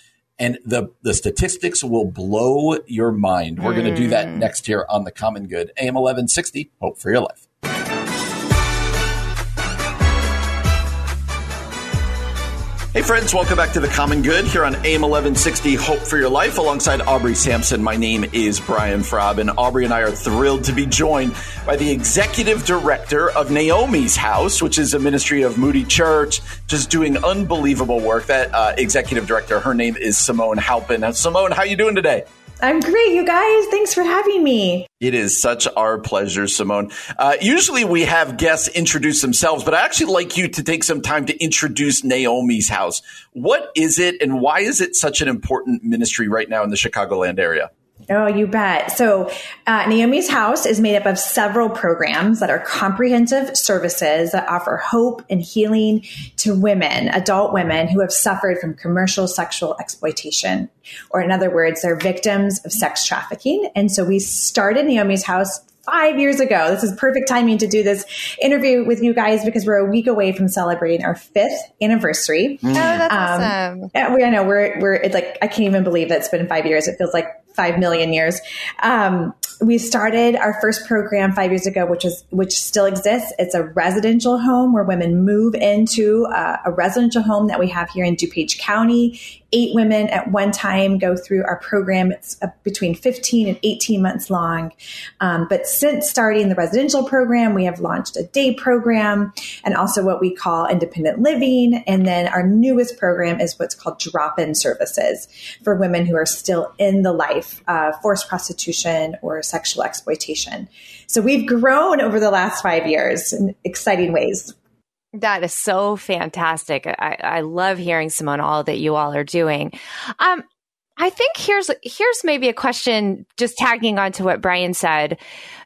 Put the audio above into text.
and the the statistics will blow your mind. We're going to do that hmm. next here on the Common Good, AM eleven sixty. Hope for your life. Hey, friends, welcome back to The Common Good here on AM 1160 Hope for Your Life alongside Aubrey Sampson. My name is Brian Fromm, and Aubrey and I are thrilled to be joined by the executive director of Naomi's House, which is a ministry of Moody Church, just doing unbelievable work. That uh, executive director, her name is Simone Halpin. Now, Simone, how you doing today? I'm great, you guys. Thanks for having me. It is such our pleasure, Simone. Uh, usually we have guests introduce themselves, but I actually like you to take some time to introduce Naomi's House. What is it, and why is it such an important ministry right now in the Chicagoland area? Oh, you bet. So, uh, Naomi's House is made up of several programs that are comprehensive services that offer hope and healing to women, adult women who have suffered from commercial sexual exploitation. Or, in other words, they're victims of sex trafficking. And so, we started Naomi's House five years ago. This is perfect timing to do this interview with you guys because we're a week away from celebrating our fifth anniversary. Oh, that's um, awesome. We, I know we're, we're, it's like, I can't even believe that it's been five years. It feels like 5 million years. Um, we started our first program five years ago, which is which still exists. It's a residential home where women move into uh, a residential home that we have here in DuPage County. Eight women at one time go through our program. It's uh, between 15 and 18 months long. Um, but since starting the residential program, we have launched a day program and also what we call independent living. And then our newest program is what's called drop in services for women who are still in the life of forced prostitution or sexual exploitation. So we've grown over the last five years in exciting ways. That is so fantastic. I, I love hearing Simone all that you all are doing. Um, I think here's here's maybe a question just tagging on to what Brian said.